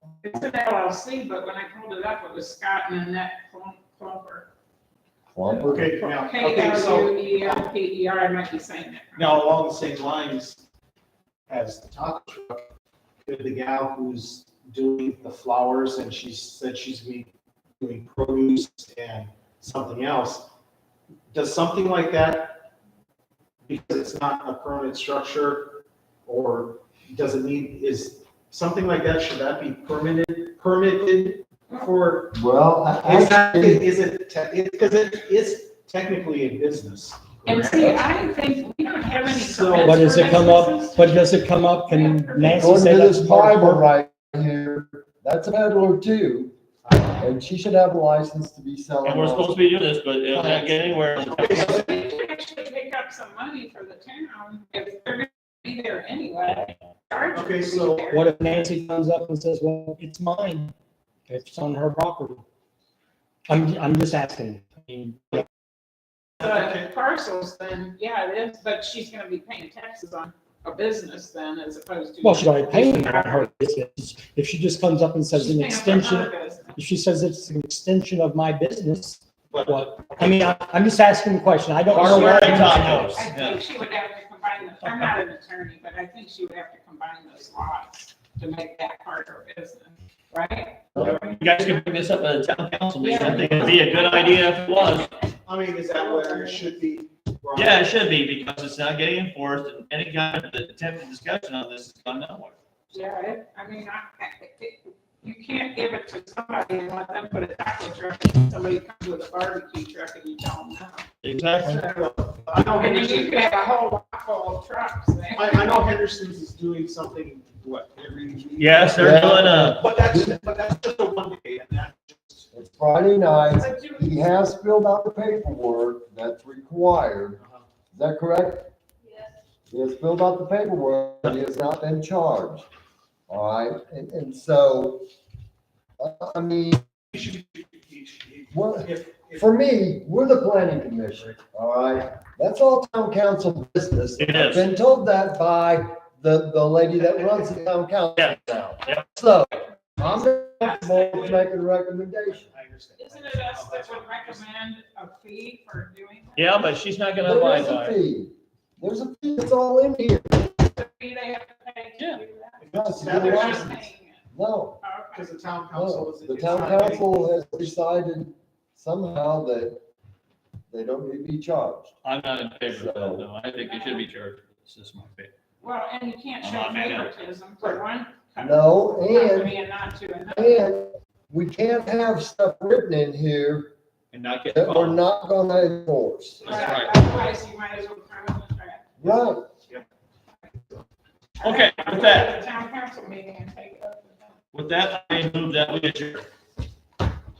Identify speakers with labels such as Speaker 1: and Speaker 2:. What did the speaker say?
Speaker 1: It's an LLC, but when I pulled it up, it was Scott and Annette Clum- Clumper.
Speaker 2: Clumper.
Speaker 3: Okay, now,
Speaker 1: K
Speaker 3: okay, so
Speaker 1: W E L P E R, I might be saying that. wrong.
Speaker 3: now along the same lines as the taco truck, could the gal who's doing the flowers and she said she's gonna be doing produce and something else, does something like that, because it's not a permanent structure or does it need, is something like that, should that be permitted, permitted for,
Speaker 2: Well, I-
Speaker 3: is that,
Speaker 2: actually,
Speaker 3: is it, because it is technically a business.
Speaker 1: And see, I think we don't have any.
Speaker 3: So-
Speaker 1: permits
Speaker 4: But does
Speaker 1: for
Speaker 4: it come up,
Speaker 1: businesses.
Speaker 4: but does it come up, can Nancy
Speaker 2: according
Speaker 4: say
Speaker 2: to
Speaker 4: that's
Speaker 2: this
Speaker 4: part of
Speaker 2: Bible
Speaker 4: her?
Speaker 2: right here, that's a peddler too, and she should have a license to be selling.
Speaker 5: And we're supposed to be doing this, but it doesn't get anywhere.
Speaker 1: We could actually pick up some money for the town if they're gonna be there anyway. Charge them to
Speaker 3: Okay,
Speaker 1: be
Speaker 3: so
Speaker 1: there.
Speaker 4: What if Nancy comes up and says, well, it's mine, it's on her property? I'm, I'm just asking. I mean, like,
Speaker 1: The parcels, then, yeah, it is, but she's gonna be paying taxes on a business then as opposed to.
Speaker 4: Well, she's already paying on her business. If she just comes up and says
Speaker 1: She's
Speaker 4: an
Speaker 1: paying for her
Speaker 4: extension,
Speaker 1: business.
Speaker 4: if she says it's an extension of my business,
Speaker 3: But-
Speaker 4: what? I mean, I- I'm just asking a question. I don't.
Speaker 5: Or
Speaker 4: I don't know.
Speaker 5: wearing tacos.
Speaker 1: I think she would have to combine, the- I'm not an attorney, but I think she would have to combine those lots to make that part of her business, right?
Speaker 5: You guys can bring this up at the town council meeting. I think it'd be a good idea if it was.
Speaker 3: I mean, is that where it should be? Ron?
Speaker 5: Yeah, it should be because it's not getting enforced and any kind of attempted discussion on this has gone nowhere.
Speaker 1: Yeah, it- I mean, I, I- it- you can't give it to somebody and let them put a taco truck, and somebody comes with a barbecue truck and you don't know.
Speaker 5: Exactly.
Speaker 3: I know
Speaker 1: Oh, And then you
Speaker 3: Henderson,
Speaker 1: could have a whole lot full of trucks there.
Speaker 3: I, I know Henderson's is doing something, what, every week?
Speaker 5: Yes, they're doing a,
Speaker 3: But that's, but that's just a one day, and that just.
Speaker 2: It's Friday night.
Speaker 1: But you-
Speaker 2: He has filled out the paperwork that's required. Is that correct? Yes. He has filled out the paperwork, but he has not been charged. All right, and, and so, I- I mean,
Speaker 3: you should- you should-
Speaker 2: What?
Speaker 3: If, if,
Speaker 2: for me, we're the planning commission, all right? That's all town council business.
Speaker 5: It
Speaker 2: I've
Speaker 5: is.
Speaker 2: Been told that by the, the lady that runs the town council
Speaker 5: Yeah.
Speaker 2: now.
Speaker 5: Yeah.
Speaker 2: So, I'm going to make a recommendation.
Speaker 3: I understand.
Speaker 1: Isn't it us that would recommend a fee for doing? that?
Speaker 5: yeah, but she's not gonna
Speaker 2: There
Speaker 5: abide
Speaker 2: is
Speaker 5: by
Speaker 2: a
Speaker 5: it.
Speaker 2: fee. There's a fee, it's all in here.
Speaker 1: The fee they have to pay to
Speaker 5: Yeah.
Speaker 1: do that.
Speaker 2: That's
Speaker 3: That
Speaker 2: the
Speaker 1: They're
Speaker 2: right.
Speaker 1: just
Speaker 3: reason,
Speaker 1: paying it.
Speaker 2: No,
Speaker 1: Okay.
Speaker 3: Because the town council
Speaker 2: no,
Speaker 3: is.
Speaker 2: Oh, the
Speaker 3: it's
Speaker 2: town
Speaker 3: not getting-
Speaker 2: council has decided somehow that they don't need to be charged.
Speaker 5: I'm not in favor of that, though. I think it should be charged. This is my opinion.
Speaker 1: Well, and you can't
Speaker 5: I'm
Speaker 1: show
Speaker 5: not mad at it.
Speaker 1: favoritism for one company
Speaker 2: No, and,
Speaker 1: and not to another.
Speaker 2: and we can't have stuff written in here
Speaker 5: And not get
Speaker 2: that we're
Speaker 5: involved.
Speaker 2: not gonna enforce.
Speaker 5: That's right.
Speaker 1: Otherwise, you might as well throw in the trash.
Speaker 2: Right,
Speaker 5: Okay, with that.
Speaker 1: The Town council meeting and take it up. with them.
Speaker 5: With that, I move that we adjourn.